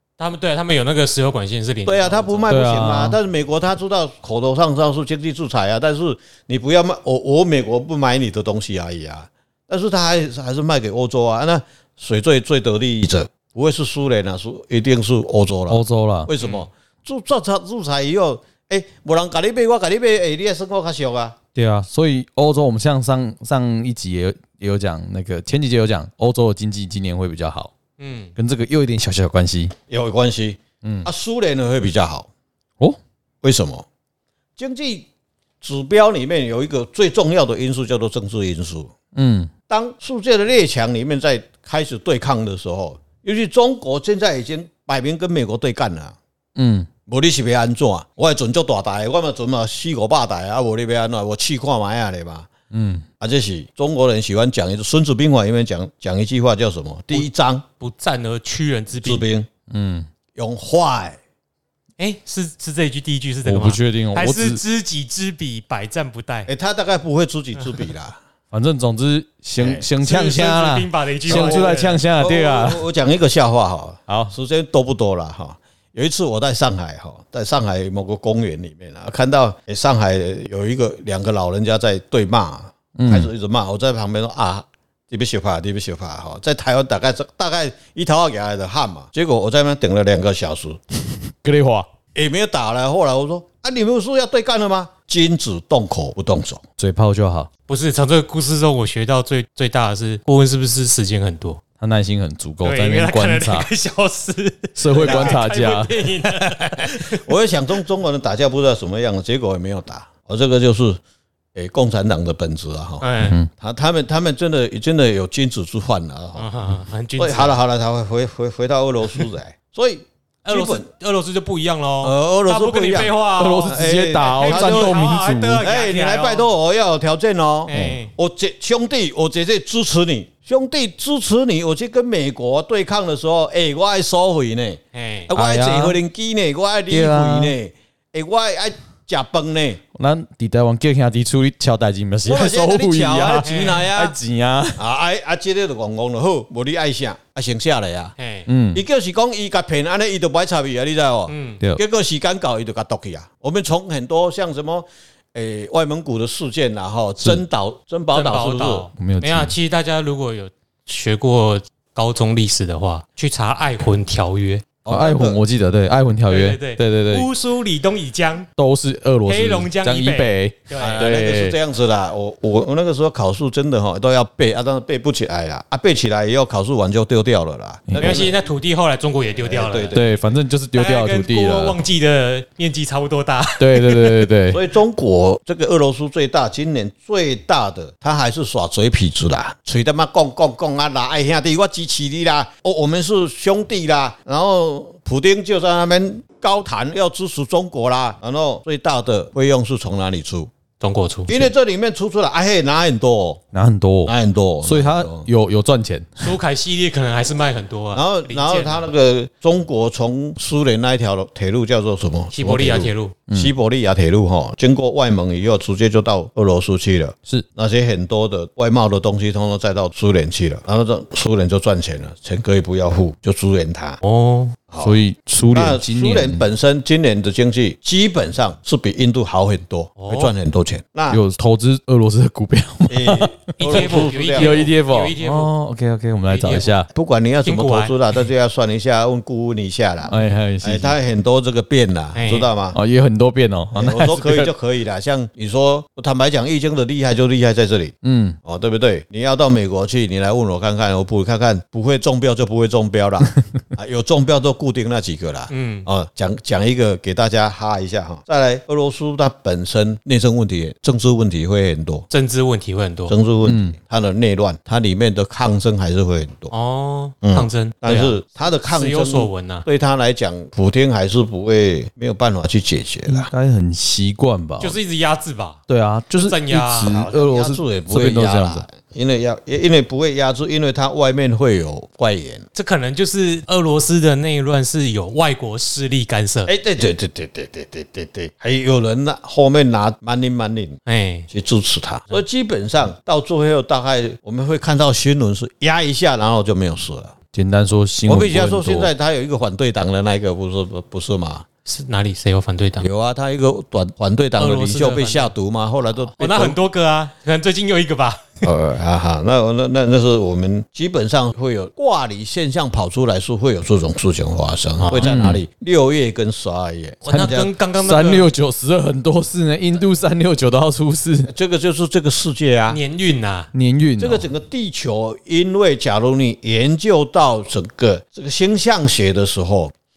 他们对、啊、他们有那个石油管线是连接对呀、啊，他到欧洲不卖不行对啊嘛。但是美国他知道口头上上是经济制裁啊，但是你不要卖我，我美国不买你的东西而已啊。但是他还是还是卖给欧洲啊，那谁最最得利者？不会是苏联啊，是一定是欧洲了。欧洲嗯啦，为什么？入制裁入裁以后，哎、无人甲你买，我甲你买，哎、你的生活较俗啊。对啊，所以欧洲我们像上上一集也有也有讲那个前几集有讲欧洲的经济今年会比较好，嗯，跟这个又有一点小小的关系有关系。嗯，啊，苏联呢会比较好哦。为什么？经济指标里面有一个最重要的因素叫做政治因素。嗯，当世界的列强里面在开始对抗的时候，尤其中国现在已经摆明跟美国对干了。啊嗯，无你是要安怎？啊我的船足大台，我嘛船嘛四五百台啊，无你要安怎？我试看卖啊咧嘛。嗯，啊，这是中国人喜欢讲一《孙子兵法》里面讲讲一句话叫什么？第一章不战而屈人之治兵。兵，嗯，用坏。哎、是是这一句第一句是这我个不吗？确定哦，还我是只知己知彼，百战不殆哎、。他大概不会知己知彼啦。反正总之哎先先呛是虾孙啦子，兵法的一句话，先出来呛虾啦，对啊我，我我讲一个笑话哈，哦好，时间多不多了哈。有一次我在上海哈，在上海某个公园里面啊，看到、哎上海有一个两个老人家在对骂，嗯开始一直骂，我在旁边说啊。你别学怕，你别学怕哈！在台湾大概这大概一头二给他的汗嘛，结果我在那边等了两个小时，格雷华，也没有打了。后来我说啊，你们不是要对干了吗？君子动口不动手。嘴炮就好，不是从这个故事中我学到最最大的是，顾问是不是时间很多？他耐心很足够，对，在那因边为他看观了两察个小时，社会观 察看家部。电影啊了我也想中中国人打架不知道什么样，结果也没有打。我这个就是，诶、共产党的本质啊哈。嗯他他们他们真的真的有君子之患了啊哈。啊，很君所以子。好了好了，他会回回回到俄罗斯来。 所以俄罗基斯俄罗斯就不一样喽，呃俄罗斯他不跟不一你样废话哦，俄罗斯直接打哦哎，哎战斗好好民的族。哎、你来拜托我要有条件哦。哦哎，我姐兄弟，我姐姐支持你，兄弟支持你。我去跟美国对抗的时候，哎、我爱收回呢，嗯哎啊啊，我爱坐回零机呢，我爱离回呢，哎、我爱爱食饭呢，咱伫台湾叫兄弟处理敲代志，不是我爱收费哎啊，钱来爱啊，钱啊。啊啊啊，这个就戆戆就好，无你爱啥，啊先下来啊。哎，嗯，伊就是讲伊甲骗，安尼伊就白插伊啊，你知无？嗯对结果时间到，伊就甲毒去啊。我们从很多像什么诶、外蒙古的事件啦，吼，珍岛、珍宝岛是不是？我没有没有啊。听其实大家如果有学过高中历史的话，去查《爱魂条约》，哦，爱魂我记得，对，爱魂条约，对对对对，乌苏里东以江，都是俄罗斯黑龙江以以北。对，啊，哎对那个是这样子啦。我我我那个时候考试真的哈都要背啊，但是背不起来啦，啊背起来以后考试完就丢掉了啦。没那关个系，那土地后来中国也丢掉了，哎对对对，反正就是丢掉的土地大概跟郭了。忘记的面积差不 多大，对对对对对， 所以中国这个俄罗斯最大，今年最大的，他还是耍嘴皮子啦，嘴他妈讲讲讲啊啦，哎兄弟，我支持你啦，哦，我们是兄弟啦。然后普丁就在那边高谈要支持中国啦，然后最大的费用是从哪里出？中国出，因为这里面出出来，哎嘿，拿很多、拿很多哦，哦，拿很多哦、所以他有有赚钱。苏凯系列可能还是卖很多啊。然后，零件然啊后他那个中国从苏联那一条铁路叫做什么？西伯利亚铁路，嗯路。西伯利亚铁路哈，经过外蒙以后，直接就到俄罗斯去了。是那些很多的外贸的东西，通通再到苏联去了。然后这苏联就赚钱了，钱可以不要付，就支援他。哦，所以苏那联苏今年联本身今年的经济基本上是比印度好很多，哦会赚很多钱。那有投资俄罗斯的股票吗？ 诶 ETF 是这样 E 有有 ETF ETF 哦哦哦，OK OK，我们来找一下，不管你要怎么投资啦，大家要算一下，问顾问一下啦。哎哎，哎，啊 是它很多这个变啦哎，知道吗？哦，也有很多遍哦，哦那哎我还说是 可以就可以啦，像你说，我坦白讲，易经的厉害就厉害在这里嗯，哦，对不对？你要到美国去，你来问我看看，我补看看，不会中标就不会中标 啦，啊，有中标都固定那几个啦。嗯，哦，讲讲一个给大家哈一下哈。再来，俄罗斯它本身内政问题、政治问题会很多，政治问题会很多政治问题嗯它的内乱，它里面的抗争还是会很多，哦，嗯抗争，但对啊是它的抗时有所争闻啊呐，对他来讲，普天还是不会没有办法去解决应啦。该很习惯吧？就是一直压制吧。对啊，就是一镇压啊直俄罗斯压住也不这会边都是压这样子啦，，因为压因为不会压住，因为它外面会有外援。这可能就是俄罗斯的内乱是有外国势力干涉，哎，对对对对对对对对对，还有人呢，后面拿 money money 哎，去支持他，所以基本上到最后大概我们会看到新闻是压一下，然后就没有事了。简单说，新我闻必须要说，不会现很多在他有一个反对党的那一个，不是不不是吗？是哪里谁有反对党？有啊，他一个反反对党的领袖被下毒嘛，后来都哦，那很多个啊，可能最近又一个吧。 呃，哈哈，那我那那那是我们基本上会有挂离现象跑出来，是会有这种事情发生，会在哪里？六月跟十二月，哦那跟刚刚那三个六九十二很多事呢，印度三六九都要出事，这个就是这个世界啊。年运呐，年运哦这个整个地球，因为假如你研究到整个这个星象学的时候，